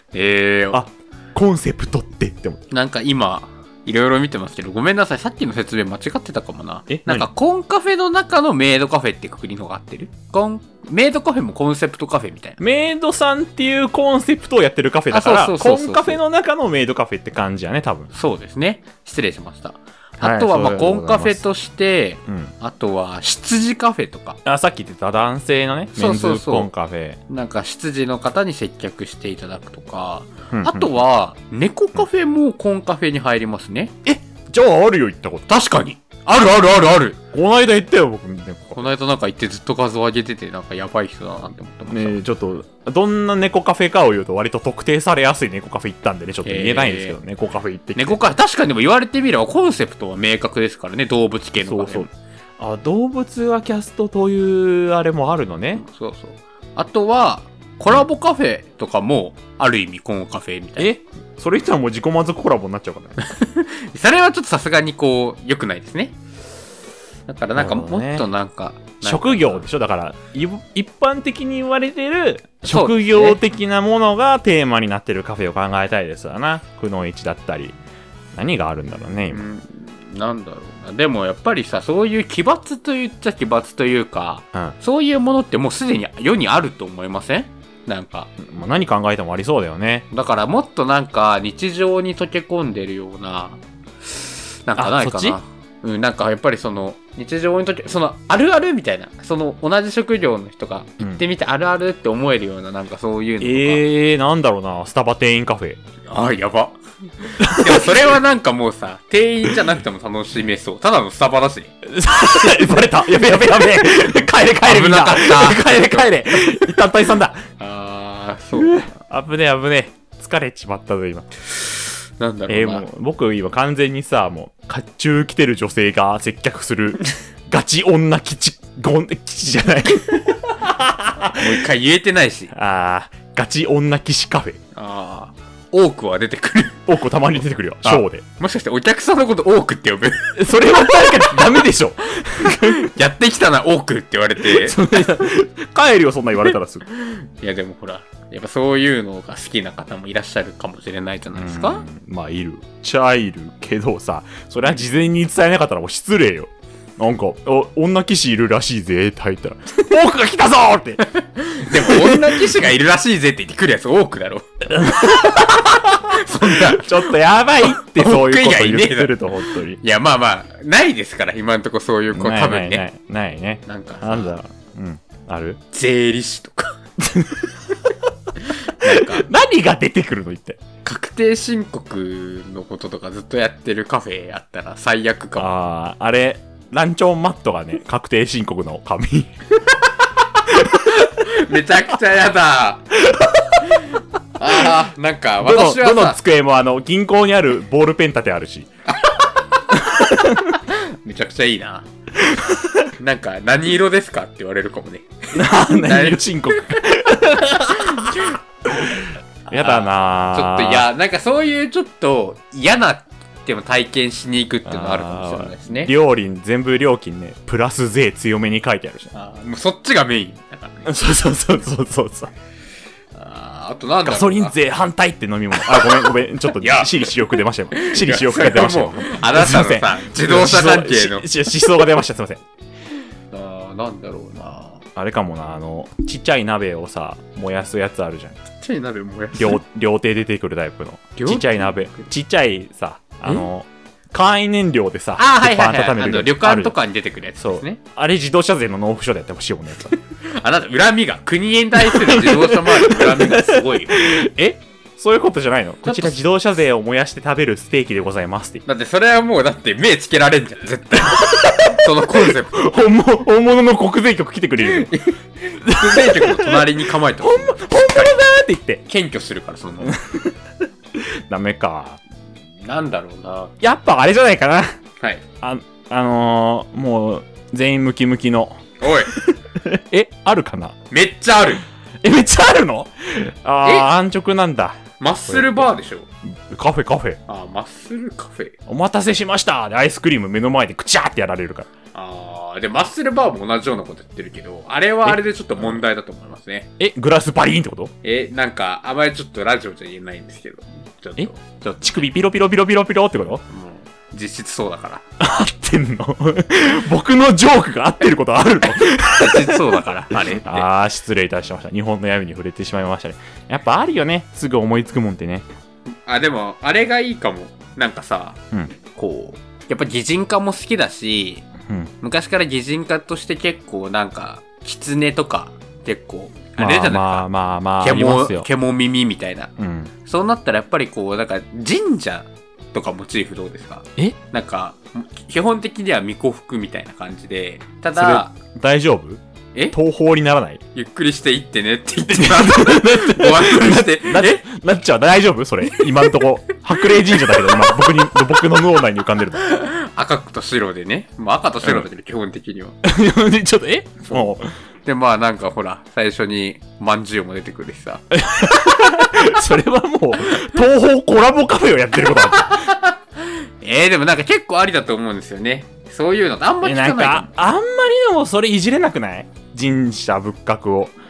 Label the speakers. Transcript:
Speaker 1: えー、
Speaker 2: あコンセプトってって思って。
Speaker 1: なんか今、いろいろ見てますけど、ごめんなさい。さっきの説明間違ってたかもな。
Speaker 2: え
Speaker 1: なんか、コンカフェの中のメイドカフェってくくりのが合ってるコン、メイドカフェもコンセプトカフェみたいな。
Speaker 2: メイドさんっていうコンセプトをやってるカフェだから、
Speaker 1: あそうそうそ
Speaker 2: コ
Speaker 1: うそう
Speaker 2: ンカフェの中のメイドカフェって感じやね、多分。
Speaker 1: そうですね。失礼しました。
Speaker 2: はい
Speaker 1: あとは、まあ、
Speaker 2: そうでござ
Speaker 1: コ
Speaker 2: います
Speaker 1: ンカフェとして、
Speaker 2: うん。
Speaker 1: あとは、羊カフェとか。
Speaker 2: あ、さっき言ってた男性のね、メ
Speaker 1: そう
Speaker 2: ン
Speaker 1: そう
Speaker 2: ズ
Speaker 1: そう
Speaker 2: コンカフェ。
Speaker 1: なんか執事の方に接客していただくとか、
Speaker 2: うん
Speaker 1: あと、は猫カフェもコンカフェに入りますね。
Speaker 2: うんじゃああるよ、行ったこと。
Speaker 1: 確かにあるあるあるある
Speaker 2: この間行ったよ、僕、ね、
Speaker 1: この間なんか行ってずっと画像上げててなんかやばい人だなって思ってました。
Speaker 2: ねちょっと、どんな猫カフェかを言うと、割と特定されやすい猫カフェ行ったんでね、ちょっと言えないんですけど、
Speaker 1: え
Speaker 2: 猫カフェ行ってきて。
Speaker 1: 猫カフェ、確かにでも言われてみればコンセプトは明確ですからね、動物系の
Speaker 2: そ
Speaker 1: カ
Speaker 2: う
Speaker 1: フェ。
Speaker 2: そう。あ、動物はキャストという、あれもあるのね。
Speaker 1: そうそうあとは、コラボカフェとかも、ある意味コンカフェみたいな。
Speaker 2: えそれ言ったらもう自己満足コラボに なっちゃうからね。
Speaker 1: それはちょっとさすがにこう、良くないですね。だからなんか
Speaker 2: なるほ
Speaker 1: も
Speaker 2: どね
Speaker 1: っとなんか、
Speaker 2: 職業でしょだからい一般的に言われてる
Speaker 1: そうですね
Speaker 2: 職業的なものがテーマになってるカフェを考えたいですわなくのいちだったり何があるんだろうね
Speaker 1: う
Speaker 2: 今、
Speaker 1: んなんだろうな。でもやっぱりさ、そういう奇抜と言っちゃ奇抜というか、
Speaker 2: うん
Speaker 1: そういうものってもうすでに世にあると思いませんなんか。
Speaker 2: まあ、何考えてもありそうだよね
Speaker 1: だからもっとなんか日常に溶け込んでるような、なんか
Speaker 2: あ
Speaker 1: ないか
Speaker 2: そっ
Speaker 1: な。うん、なんかやっぱりその日常に溶け、そのあるあるみたいな、その同じ職業の人が行ってみてあるあるって思えるような、なんかそういうのとか。
Speaker 2: えー、なんだろうなスタバ店員カフ ェ
Speaker 1: あやば。でもそれはなんかもうさ、店員じゃなくても楽しめそう。ただのスタバだし。
Speaker 2: バレたやべやべやべ帰れ帰れみん
Speaker 1: 危なかった
Speaker 2: 帰れ帰れ一旦退散だ
Speaker 1: あー、そうか。
Speaker 2: 危ね危ね疲れちまったぞ今
Speaker 1: なんだろ
Speaker 2: え
Speaker 1: う
Speaker 2: ー、
Speaker 1: な。
Speaker 2: もう僕今完全にさもう甲冑着てる女性が接客す るガチ女基地ごん基地じゃない
Speaker 1: もう一回言えてないし。
Speaker 2: あーガチ女騎士カフェ
Speaker 1: あ多くは出てくる。
Speaker 2: 多くたまに出てくるよ。シ
Speaker 1: あ
Speaker 2: ョーで。
Speaker 1: もしかしてお客さんのこと多くって呼ぶ
Speaker 2: それは確かにダメでしょ。
Speaker 1: やってきたな、多くって言われて。
Speaker 2: 帰るよ、そんな言われたらすぐ。
Speaker 1: いや、でもほら、やっぱそういうのが好きな方もいらっしゃるかもしれないじゃないですか。
Speaker 2: うんまあ、いる。ちゃいるけどさ、それは事前に伝えなかったらもう失礼よ。なんか、お女騎士いるらしいぜって入ったら、 僕が来たぞーって。
Speaker 1: でも、女騎士がいるらしいぜって言ってくるやつ多くだ ろ。そんな。
Speaker 2: ちょっとやばいっ て、そういうこと言
Speaker 1: 文句以外ねえ
Speaker 2: っ
Speaker 1: だろ
Speaker 2: てると、本当に。
Speaker 1: いや、まあまあ、ないですから、今ん とこそういう子、多分ね。
Speaker 2: ないないないね。
Speaker 1: なんかさ
Speaker 2: なんだろう。うん。ある
Speaker 1: 税理士とか。 なんか、
Speaker 2: 何が出てくるの一体。
Speaker 1: 確定申告のこととかずっとやってるカフェあったら最悪かも。
Speaker 2: ああ、あれ、ランチョンマットがね、確定申告の紙。
Speaker 1: めちゃくちゃや だ。ああ、なんか、
Speaker 2: どの
Speaker 1: 私
Speaker 2: どの
Speaker 1: はさ、
Speaker 2: 机もあの銀行にあるボールペン立てあるし
Speaker 1: めちゃくちゃいいな。なんか、何色ですかって言われるかもね。
Speaker 2: 何色申告やだな
Speaker 1: ちょっと、い
Speaker 2: っ
Speaker 1: や、なんかそういうちょっと嫌な、でも体験しに行くっていうのはあるかもしれないですね。
Speaker 2: 料金全部料金ねプラス税強めに書いてあるし
Speaker 1: あーもうそっちがメインだからね。
Speaker 2: そうそうそうそうそうそう
Speaker 1: あーあとなん
Speaker 2: ガ
Speaker 1: だろうな
Speaker 2: ソリン税反対って飲み物あごめんごめんちょっと
Speaker 1: いや
Speaker 2: 私利私欲出ましたよ私利私
Speaker 1: いや
Speaker 2: 欲が出ましたよ
Speaker 1: それはもうあなたの
Speaker 2: すいま
Speaker 1: さ
Speaker 2: せん
Speaker 1: 自動車関係の
Speaker 2: しし思想が出ましたすいません
Speaker 1: あーなんだろうな
Speaker 2: あれかもなあのちっちゃい鍋をさ燃やすやつあるじゃん
Speaker 1: ちっちゃい鍋燃やす
Speaker 2: 料料亭出てくるタイプの
Speaker 1: 料亭
Speaker 2: ちっちゃい鍋ちっちゃいさあの簡易燃料でさ
Speaker 1: あーはいはい
Speaker 2: 鉄板温
Speaker 1: はい
Speaker 2: め
Speaker 1: あ
Speaker 2: る
Speaker 1: の旅館とかに出てくるやつ
Speaker 2: そ
Speaker 1: で
Speaker 2: う
Speaker 1: すね
Speaker 2: あれ自動車税の納付書でやってほしいもんね
Speaker 1: あなた恨みが国に対する自動車周りの恨みがすごいよ
Speaker 2: えそういうことじゃないのこち
Speaker 1: ちょっと
Speaker 2: ら自動車税を燃やして食べるステーキでございますって
Speaker 1: だってそれはもうだって目つけられんじゃん絶対 そのコンセプト
Speaker 2: 本物本物の国税局来てくれるよ
Speaker 1: 不正局の隣に構えてほしい
Speaker 2: 本物だーって言って
Speaker 1: 謙虚するからその
Speaker 2: ダメか
Speaker 1: なんだろうな
Speaker 2: やっぱあれじゃないかな
Speaker 1: はい
Speaker 2: ああのー、もう全員ムキムキの
Speaker 1: おい
Speaker 2: えあるかな
Speaker 1: めっちゃある
Speaker 2: えめっちゃあるのああ安直なんだ
Speaker 1: マッスルバーでしょ
Speaker 2: カフェカフェ
Speaker 1: あーマッスルカフェ
Speaker 2: お待たせしましたでアイスクリーム目の前でくちゃーってやられるから。
Speaker 1: あーでマッスルバーも同じようなこと言ってるけどあれはあれでちょっと問題だと思いますね
Speaker 2: え、グラスバリーンってこと
Speaker 1: え、なんか、あまりちょっとラジオじゃ言えないんですけど、ちょっと、
Speaker 2: え
Speaker 1: も
Speaker 2: ちょ乳首ピロピロピロピロピロってこと
Speaker 1: う、実質そうだから。
Speaker 2: 合ってんの 僕のジョークが合ってることあるの
Speaker 1: 実質そうだ から、あれって。
Speaker 2: あー、失礼いたしました。日本の闇に触れてしまいましたね。やっぱあるよね。すぐ思いつくもんってね。
Speaker 1: あ、でも、あれがいいかも。なんかさ、
Speaker 2: うん。
Speaker 1: こう、やっぱ擬人化も好きだし、
Speaker 2: うん。
Speaker 1: 昔から擬人化として結構なんか、狐とか、結構、あれじゃな
Speaker 2: まあ
Speaker 1: いか。
Speaker 2: まあまあまあ、あります
Speaker 1: 獣
Speaker 2: よ。
Speaker 1: 獣耳みたいな。
Speaker 2: うん。
Speaker 1: そうなったらやっぱりこう、なんか神社とかモチーフどうですか
Speaker 2: え
Speaker 1: なんか、基本的には巫女服みたいな感じで、ただ、
Speaker 2: 大丈夫
Speaker 1: え
Speaker 2: 東方にならない
Speaker 1: ゆっくりしていってねって言ってた。ご案内して。
Speaker 2: な
Speaker 1: え
Speaker 2: なっちゃう大丈夫それ。今んとこ。白麗神社だけど、今、僕に、僕の脳内に浮かんでるの。
Speaker 1: 赤と白でね。まあ赤と白だけど基本的には。
Speaker 2: ちょっと、えもう、
Speaker 1: で、まあなんかほら、最初に饅頭も出てくるしさ。
Speaker 2: それはもう、東方コラボカフェをやってることだ。
Speaker 1: えー、でもなんか結構ありだと思うんですよね。そういうのってあんま聞
Speaker 2: な
Speaker 1: か
Speaker 2: ん
Speaker 1: ない
Speaker 2: か
Speaker 1: か、
Speaker 2: あんまりでもそれいじれなくない神社仏閣を。
Speaker 1: も。